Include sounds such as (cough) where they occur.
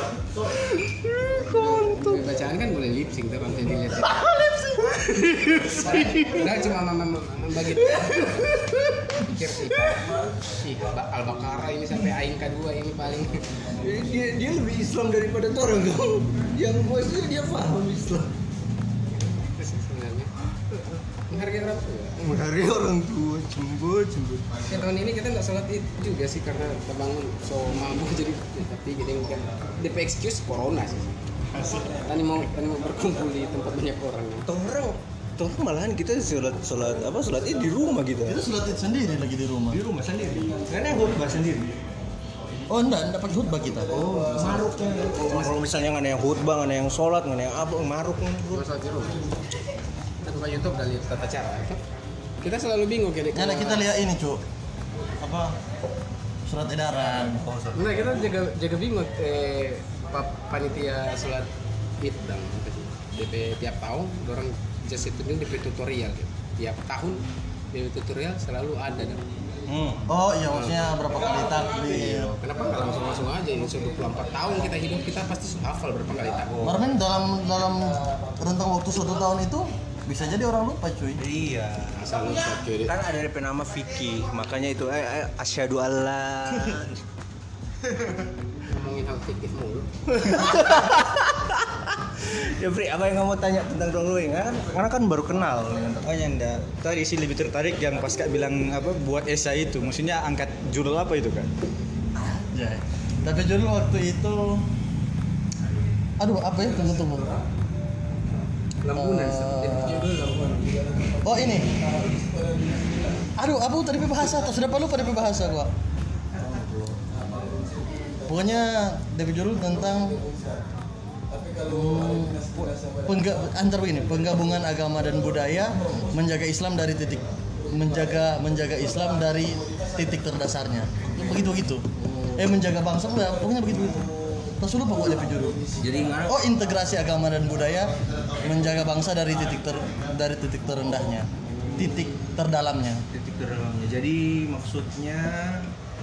Bacaan kan boleh lip sync tuh kalau dilihat. Lip sync. Udah cuma membagi. Pikir sih. Ih, Ba- Al-Baqarah ini sampai Ain K2 ini paling Dia dia lebih Islam daripada orang kamu. Yang maksudnya dia paham Islam. Itu sebenarnya. Menghargai orang tua. Menghargai orang tua, cembur, cembur. Ya, tahun ini kita nggak sholat id juga sih karena kita bangun so mampu jadi ya, tapi kita kan DP excuse corona sih. Tadi mau tadi mau berkumpul di tempat banyak orang. Orang, tuh orang malahan kita sholat sholat apa sholat id di rumah gitu. Kita sholat id sendiri lagi di rumah. Di rumah sendiri. Karena yang khutbah sendiri. Oh enggak, enggak pakai khutbah kita. Oh, maruknya. Kalau misalnya nggak ada yang khutbah, nggak ada yang sholat, nggak ada yang apa, maruk Cuma sholat di rumah. Kita buka YouTube dan lihat tata cara. Kita selalu bingung kayak Ya, nah, kita lihat ini, Cuk. Apa? Surat edaran. Nah, kita jaga jaga bingung eh pa- panitia sholat id dan DP tiap tahun orang just itu DP tutorial gitu. Tiap tahun DP tutorial selalu ada dan Hmm. Oh iya, maksudnya berapa kali takbir. Kenapa nggak langsung langsung aja ini sudah 24 tahun kita hidup kita pasti hafal berapa kali takbir. Kemarin dalam dalam rentang waktu satu tahun itu bisa jadi orang lupa, cuy. Iya. Asal lupa cuy. Kan ada DP nama Vicky, makanya itu eh, eh asyhadu Allah. (laughs) Ngomongin hal fikih mulu. (laughs) ya Pri, apa yang kamu tanya tentang Dong Luing? Kan, karena kan baru kenal. Makanya enggak. Tadi sih lebih tertarik yang pas kak bilang apa buat esai itu. Maksudnya angkat judul apa itu kan? Ya. Tapi judul waktu itu Aduh, apa ya? Tunggu tunggu. Lampunan, lampunan. Oh, ini. Aduh, apa tadi bahasa? Tak sudah lupa DP bahasa gua. Pokoknya DP judul tentang pengga, antar begini penggabungan agama dan budaya menjaga Islam dari titik menjaga menjaga Islam dari titik terdasarnya. Begitu begitu eh menjaga bangsa enggak pokoknya begitu begitu terus lupa kok DP judul Jadi Oh integrasi agama dan budaya menjaga bangsa dari titik ter, dari titik terendahnya, titik terdalamnya. titik terdalamnya. Jadi maksudnya